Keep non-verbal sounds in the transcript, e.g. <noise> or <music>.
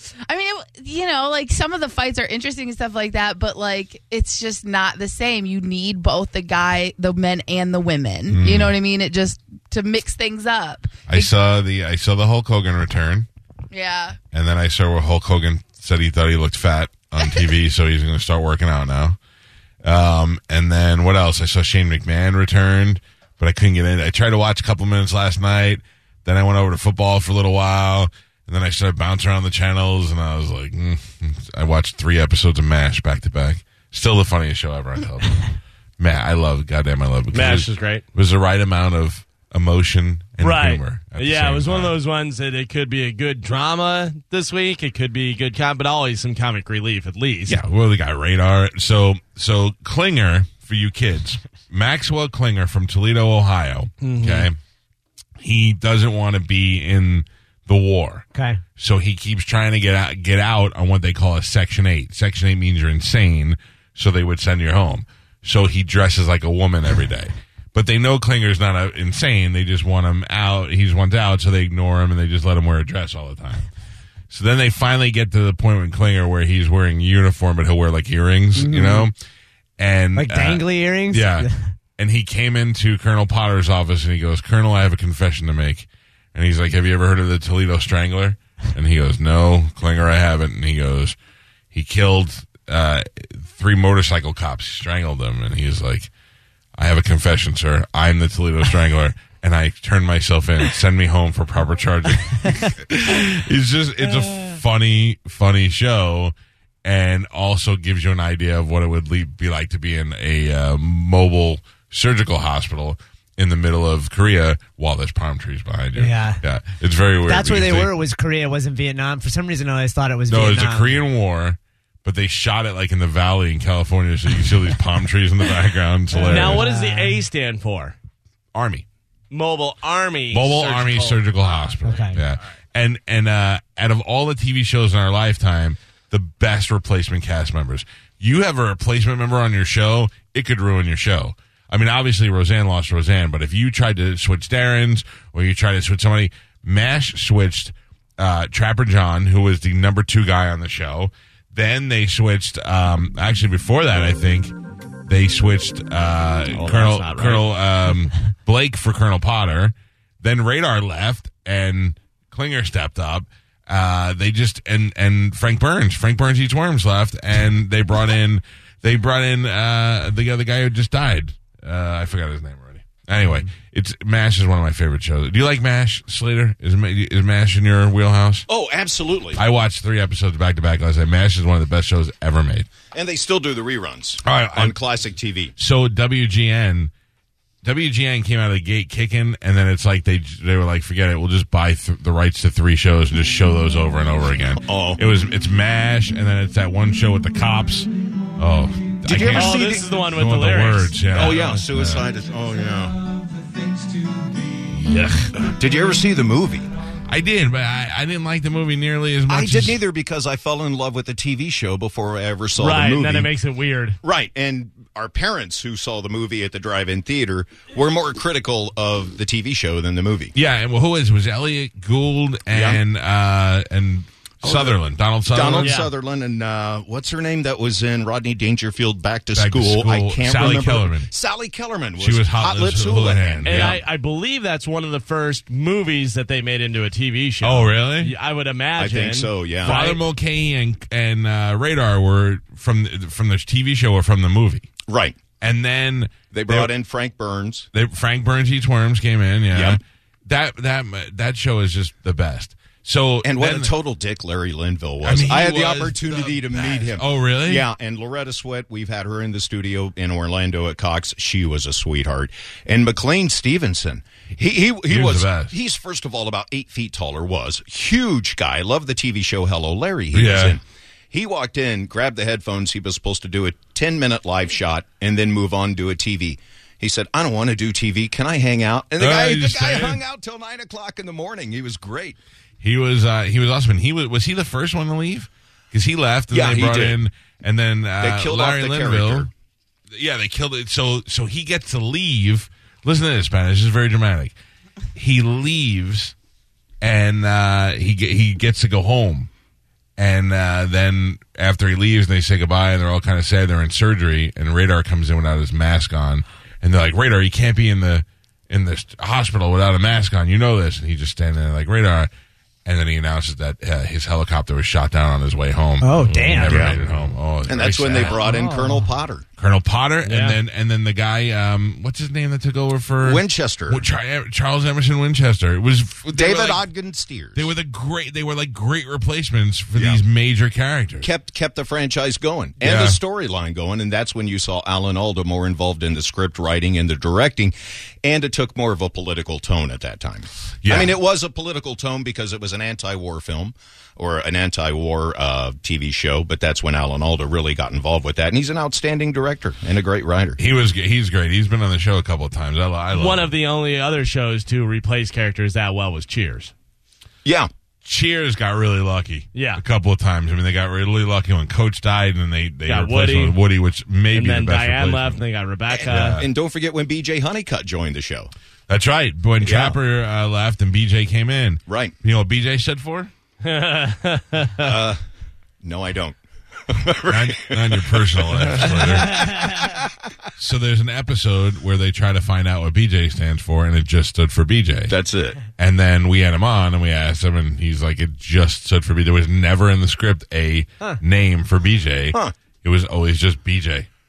I mean, it, you know, like some of the fights are interesting and stuff like that, but like it's just not the same. You need both the guy, the men, and the women. Mm-hmm. You know what I mean? It just to mix things up. I saw the, I saw the Hulk Hogan return, Yeah. and then I saw where Hulk Hogan said he thought he looked fat on <laughs> TV, so he's going to start working out now. Um, and then what else? I saw Shane McMahon returned, but I couldn't get in. I tried to watch a couple minutes last night. Then I went over to football for a little while, and then I started bouncing around the channels, and I was like, mm. I watched three episodes of Mash back to back. Still the funniest show ever. I tell you. <laughs> Man, I love, goddamn, I love it. 'Cause Mash it is great. It was the right amount of emotion and humor. at the Yeah, same it was one of time. those ones that it could be a good drama this week. It could be good com, but always some comic relief at least. Yeah, well, they got radar. So, so Klinger for you kids, Maxwell Klinger from Toledo, Ohio. Okay, he doesn't want to be in the war, okay. so he keeps trying to get out, get out on what they call a Section Eight. Section Eight means you're insane, so they would send you home. So he dresses like a woman every day. But they know Klinger's not uh insane. They just want him out. He's wants out, so they ignore him and they just let him wear a dress all the time. So then they finally get to the point with Klinger where he's wearing uniform, but he'll wear like earrings, you know, and Like uh, dangly earrings. <laughs> yeah. And he came into Colonel Potter's office and he goes, Colonel, I have a confession to make. And he's like, Have you ever heard of the Toledo Strangler? And he goes, No, Klinger, I haven't. And he goes, He killed uh, three motorcycle cops strangled him, and he's like, "I have a confession, sir. I'm the <laughs> Toledo Strangler." And I turned myself in. Send me home for proper <laughs> charging. it's just, it's Uh. a funny, funny show, and also gives you an idea of what it would le- be like to be in a uh, mobile surgical hospital in the middle of Korea while there's palm trees behind you. Yeah. yeah, it's very weird. That's where they because were. It was Korea. It wasn't Vietnam. For some reason, I always thought it was no, it was Vietnam. the Korean War, but they shot it like in the valley in California, so you can see all these palm trees in the background. It's hilarious. Now, what does the A stand for? Army, Mobile Army. Mobile Surgical- Army Surgical Hospital. okay. Yeah, and and uh, out of all the TV shows in our lifetime, the best replacement cast members. You have a replacement member on your show, it could ruin your show. I mean, obviously Roseanne lost Roseanne, but if you tried to switch Darren's or you tried to switch somebody, Mash switched uh, Trapper John, who was the number two guy on the show. Then they switched. Um, actually, before that, I think they switched uh, that's Colonel not right. Colonel um, Blake for Colonel Potter. Then Radar left, and Klinger stepped up. Uh, they just and and Frank Burns, Frank Burns eats worms left, and they brought in they brought in uh, the other guy who just died. Uh, I forgot his name already. Anyway, it's Mash is one of my favorite shows. Do you like Mash, Slater? Is Ma- is Mash in your wheelhouse? Oh, absolutely. I watched three episodes back to back last night. Mash is one of the best shows ever made. and they still do the reruns All right, on I- classic TV. so WGN WGN came out of the gate kicking, and then it's like they they were like, forget it, we'll just buy th- the rights to three shows and just show those over and over again. Oh. it was it's Mash, and then it's that one show with the cops. Oh, did you ever Oh, see this the- is the one with the lyrics. words? Yeah. oh yeah, suicide is. Oh yeah. Yuck. Did you ever see the movie? I did, but I, I didn't like the movie nearly as much. I didn't as- either because I fell in love with the TV show before I ever saw Right, the movie. and then it makes it weird. right, and our parents who saw the movie at the drive-in theater were more critical of the TV show than the movie. Yeah, and well, who is it? was Elliot Gould and uh and Sutherland, Donald Sutherland. Oh, Donald Yeah. Sutherland and uh, what's her name that was in Rodney Dangerfield Back to, Back to school. I School. can't Sally remember. Kellerman. Sally Kellerman was, She was Hot Lips Houlihan. And Yeah. I, I believe that's one of the first movies that they made into a TV show. Oh, really? Y- I would imagine. so, yeah. Father Right? Mulcahy and and uh, Radar were from the, from the TV show or from the movie, Right. and then They brought in Frank Burns. they, Frank Burns eats worms came in. Yeah, Yeah. that that that show is just the best. So And what then- a total dick Larry Linville was. I I, mean, he had was the opportunity the to meet best. him. Oh, really? Yeah, and Loretta Sweat, we've had her in the studio in Orlando at Cox. She was a sweetheart. And McLean Stevenson. He he, he, He was was, the best. he's first of all about eight feet taller, was huge guy. Love the TV show Hello Larry he Yeah. was in. He walked in, grabbed the headphones, he was supposed to do a ten minute live shot and then move on to a TV. He said, I don't want to do TV. Can I hang out? And the Oh, guy, he the just guy stayed. hung out till nine o'clock in the morning. He was great. he was uh, he was awesome. And he was was he the first one to leave because he left and Yeah, they he brought did. in and then uh, They killed off Larry the Linville. character. Yeah, they killed it. So so he gets to leave. Listen to this, man. This is very dramatic. He leaves, and uh, he ge- he gets to go home. And uh, then after he leaves, they say goodbye, and they're all kind of sad. They're in surgery, and Radar comes in without his mask on, and they're like, "Radar, you can't be in the in this hospital without a mask on. You know this." And he just standing there like, "Radar," and then he announces that uh, his helicopter was shot down on his way home. Oh, He damn. Never Yeah. made it home. Oh, And that's when they brought in Colonel Potter. Colonel Potter, and Yeah. then and then the guy, um, what's his name that took over for Winchester. Well, Chi- Charles Emerson Winchester. It was they were David like- Ogden Steers. They were the great. They were like great replacements for these major characters. kept kept the franchise going and Yeah. the storyline going, and that's when you saw Alan Alda more involved in the script writing and the directing, and it took more of a political tone at that time. Yeah. I mean, it was a political tone because it was an anti-war film or an anti-war uh, TV show, but that's when Alan Alda really got involved with that, and he's an outstanding director and a great writer. He was. g- He's great. He's been on the show a couple of times. I, lo- I love One him. of the only other shows to replace characters that well was Cheers. Yeah, Cheers got really lucky. Yeah. a couple of times. I mean, they got really lucky when Coach died, and then they they Got replaced him Woody. with Woody, which may And be then the best Diane replacement. left, and they got Rebecca. and don't forget when B.J. Honeycutt joined the show. That's right. When Trapper uh, left and BJ came in, Right. You know what BJ stood for? No, I don't. on, on your personal life, Slater. so there's an episode where they try to find out what BJ stands for, and it just stood for BJ. That's it. and then we had him on, and we asked him, and he's like, "It just stood for BJ. There was never in the script a name for BJ." It was always just BJ.